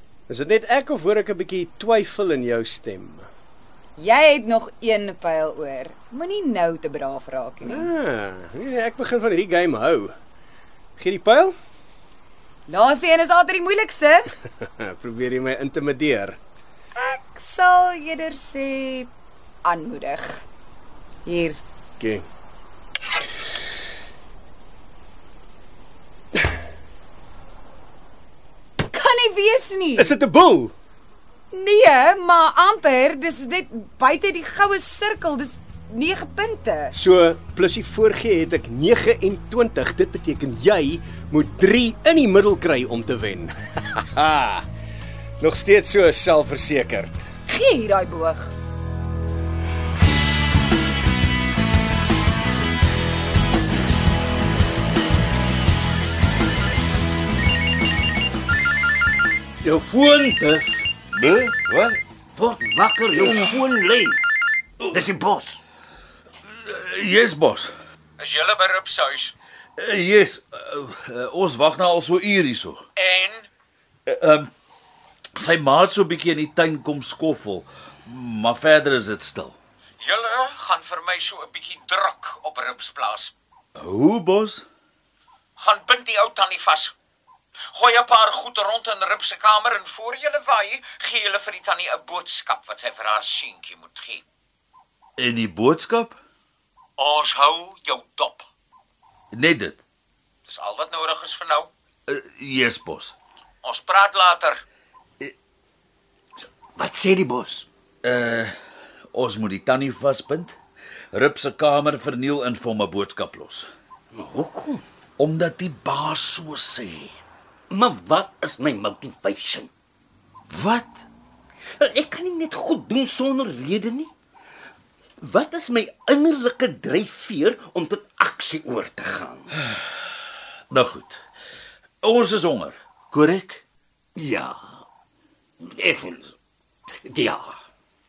Is dit net ek of hoor ek 'n bietjie twyfel in jou stem? Jy het nog een pyl oor. Moenie nou te braaf raak nie. Ah, nee, ek begin van hierdie game hou. Gee die pyl? Laaste een is altyd die moeilikste. Probeer jy my intimideer? Ek sal eerder sê aanmoedig. Hier. Okay. Kan nie wees nie. Is dit 'n boel? Nee, maar amper, dis net buite die goue sirkel. Dis 9 punte. So plus die voorgee het ek 29. Dit beteken jy moet 3 in die middel kry om te wen. Nog steeds so selfversekerd. Gee hier daai boog. Jou foon duf. Nee, wat? Word wakker, jou foon lê. Dis die bos. Yes, bos. Is julle by Rupsuis Eh, Yes. eh, eh, Ons wag nou al so uur hierso. Eh, ehm, en Sy maat so 'n bietjie in die tuin kom skoffel, maar verder is dit stil. julle gaan vir my so 'n bietjie druk op Rupsplaas. Hoe, bos? Gaan bind die ou tannie vas. Gooi 'n paar goed rond in Rup se kamer en voor julle waai, gee julle vir die tannie 'n boodskap wat sy vir haar seentjie moet gee. En die boodskap? Ons hou jou dop. Net dit. Dis al wat nodig is vir nou. Eh, Yes, bos. Ons praat later. Wat sê die bos? Ons moet die tannie vaspind. Rip se kamer verniel in vir hom 'n boodskap los, Maar Nou, hoekom? omdat die baas so sê. Maar wat is my motivation? Wat? Wel, Ek kan nie net goed doen sonder rede nie. Wat is my innerlike dryfveer om tot aksie oor te gaan? Nou goed. Ons is honger. Korrek? Ja. Effens. Ja.